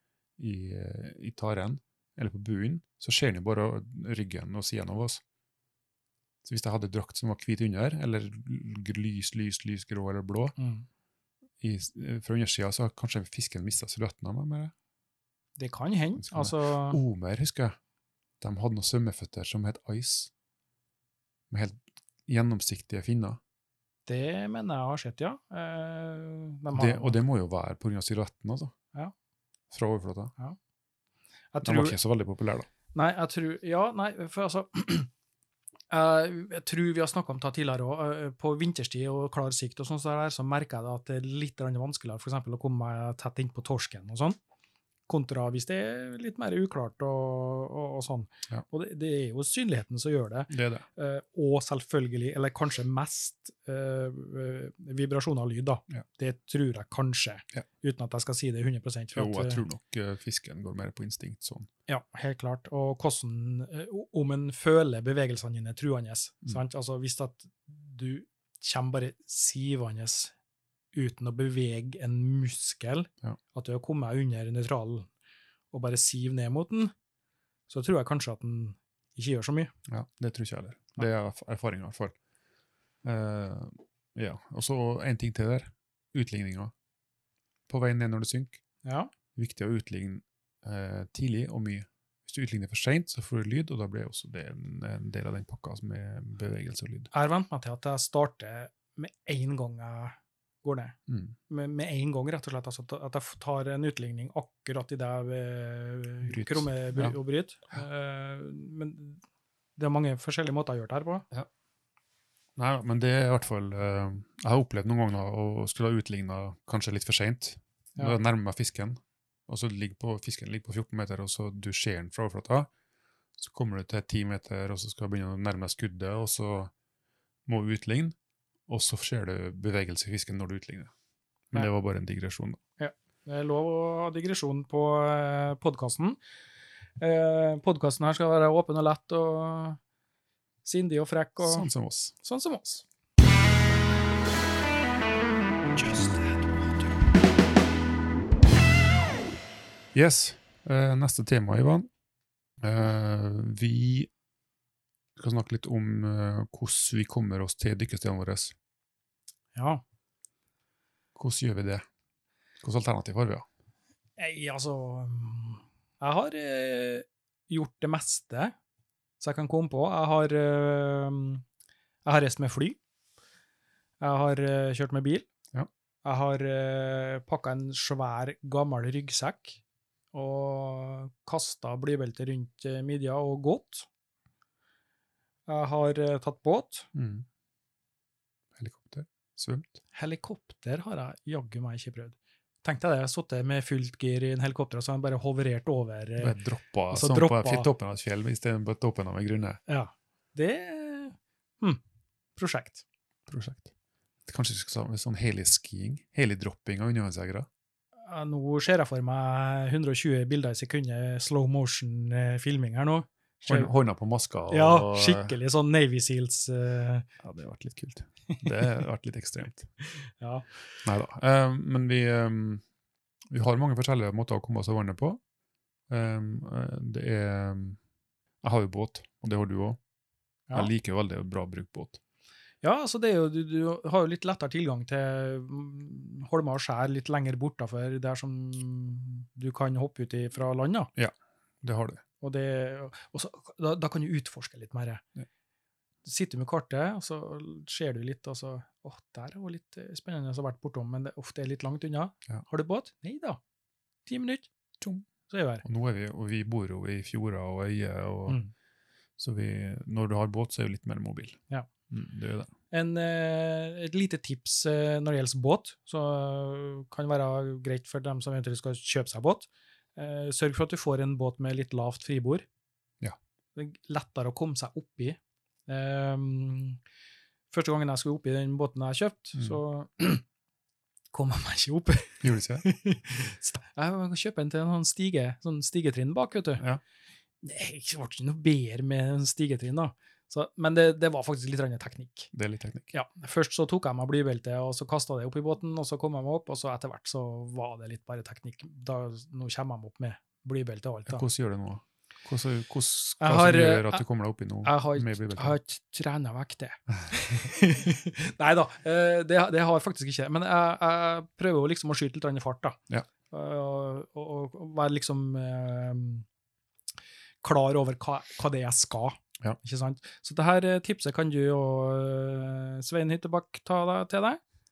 i, i taren, eller på buen, så ser den jo bare ryggen og siden av oss. Så hvis jeg hadde drakt som var hvit under, eller l- lys, lys, lys grå eller blå, Mm. i, s- eh, fra undersida, så har kanskje fisken mista silhuetten av meg. med det. Det kan hende. Sånn Skal vi- Altså Omer, husker jeg. De hadde noen svømmeføtter som het Ice. Med helt gjennomsiktige finner. Det mener jeg har sett, ja. Eh, de har, Det, og det må jo være pga. silhuetten, altså. Ja. Fra overflata. jeg De var ikke så veldig populære, da. Nei, jeg tror Ja, nei, for altså eh, Jeg tror vi har snakka om det tidligere òg. På vinterstid og klar sikt og sånn så der, så merker jeg da at det er litt grann vanskeligere for eksempel å komme meg tett innpå torsken og sånn, kontra hvis det er litt mer uklart og, og, og sånn. Ja. Og det, det er jo synligheten som gjør det. Det er det. Eh, og selvfølgelig, eller kanskje mest, eh, eh, vibrasjon av lyd, da. Ja. Det tror jeg kanskje, Ja. uten at jeg skal si det 100 for Jo, at, eh, jeg tror nok eh, fisken går mer på instinkt sånn. Ja, helt klart. Og hvordan, eh, o- om en føler bevegelsene dine truende. Sant? Altså, hvis at du kommer bare sivende uten å bevege en muskel, Ja. at du har kommet under nøytralen og bare siv ned mot den, så tror jeg kanskje at den ikke gjør så mye. Ja, Det tror ikke jeg heller. Det er erf- erfaring, i hvert fall. Eh, ja. Og så én ting til der. Utligninga. På vei ned når det synker. Ja, viktig å utligne eh, tidlig og mye. Hvis du utligner for seint, så får du lyd, og da blir også det en, en del av den pakka som er bevegelse og lyd. jeg har vent meg til at jeg starter med en gang jeg går ned. Mm. Med, med en gang, rett og slett. Altså, at- at jeg f- tar en utligning akkurat idet jeg eh, Bryt. krummer bry- Ja. og bryter. Eh, men det er mange forskjellige måter å gjøre det her på. Nei, men det er i hvert fall eh, Jeg har opplevd noen ganger å å skulle ha utligna kanskje litt for seint. Når Ja. jeg nærmer meg fisken, og så ligger på, fisken ligger på 14 meter, og så du ser den fra overflata, så kommer du til 10 meter, og så skal du begynne å nærme deg skuddet, og så må du utligne, og så ser du bevegelse i fisken når du utligner. Ja. Men det var bare en digresjon. da. Det er lov å ha digresjon på eh, podkasten. Eh, podkasten her skal være åpen og lett og sindig og frekk og Sånn som oss. sånn som oss. Yes. Eh, neste tema, Ivan. Eh, vi skal snakke litt om eh, hvordan vi kommer oss til dykkestedene våre. Ja. Hvordan gjør vi det? Hvilke alternativ har vi? da? Nei, altså mm, Jeg har eh, gjort det eh, meste. Så jeg kan komme på. Jeg har, eh, jeg har reist med fly. Jeg har eh, kjørt med bil. Ja. Jeg har uh, pakka en svær, gammel ryggsekk og kasta blybeltet rundt eh, midja og gått. Jeg har eh, tatt båt. Mm. Helikopter. Svømt. Helikopter har jeg jaggu meg ikke prøvd. Tenk deg det, jeg har sittet med fullt gir i en helikopter, og så har han bare hoverert over eh, Bare droppa altså, sånn droppa- på toppen av et fjell istedenfor på toppen av en grunne. Ja. Det hm, Prosjekt. Prosjekt. Kanskje vi skal ha sånn heli-skiing? Heli-dropping av undervannsjegere? Ja, Nå ser jeg for meg 120 bilder i sekundet, slow motion-filming her nå. Hånd- Hånda på maska? Og, Ja, skikkelig sånn Navy Seals. eh, Ja, det har vært litt kult. Det har vært litt ekstremt. Ja. Nei da. men vi, ehm, vi har mange forskjellige måter å komme oss av vannet på. Ehm, eh, det er Jeg har jo båt, og det har du òg. Ja. Jeg liker jo veldig bra å bruke båt. Ja, altså det er jo, du, du har jo litt lettere tilgang til mm, holmer og skjær litt lenger bortafor, der som du kan hoppe ut i fra land. da. Det har du. Og det, og så, da, da kan du utforske litt mer. Ja. Sitter du med kartet, og så ser du litt, og så Å, der er jo litt eh, spennende å ha vært bortom, men det ofte er litt langt unna. Ja. Har du båt? Nei da. Ti minutter, Tjong. så er vi her. Og nå er vi, og vi bor jo i fjorder og øyer, og, Mm. så vi, når du har båt, så er du litt mer mobil. Ja. Mm, det er det. En, eh, et lite tips eh, når det gjelder båt, så eh, kan være greit for dem som eventuelt skal kjøpe seg båt. Eh, sørg for at du får en båt med litt lavt fribord. Ja. Det er lettere å komme seg oppi. Ehm, første gangen jeg skulle oppi den båten jeg kjøpte, Mm. så kom jeg meg ikke opp. Gjorde du ikke? Sta- Jeg må kjøpe en til en sånn stige, sånn stigetrinn bak, vet du. Ja. Nei, det ble ikke noe bedre med en stigetrinn, da. Så, men det, det var faktisk litt grann teknikk. Det er litt teknikk. Ja, først så tok jeg meg blybeltet, og så kasta det opp i båten, og så kom jeg meg opp, og så etter hvert så var det litt bare teknikk. Da, nå kommer jeg meg opp med blybelte og alt, da. Hvordan gjør du det nå? Hvordan, hvordan, hva Jeg har, som gjør at eh, du kommer deg oppi nå? Jeg har, med ikke- blybelte? jeg har ikke trena vekk det. Nei da, eh, det, det har jeg faktisk ikke. Men jeg, jeg prøver jo liksom å skyte litt grann i fart, da. Eh, Ja. Og, og, og være liksom eh, klar over hva, hva det er jeg skal. Ja. Ikke sant? Så det her eh, tipset kan du og eh, Svein Hyttebakk ta deg, til deg.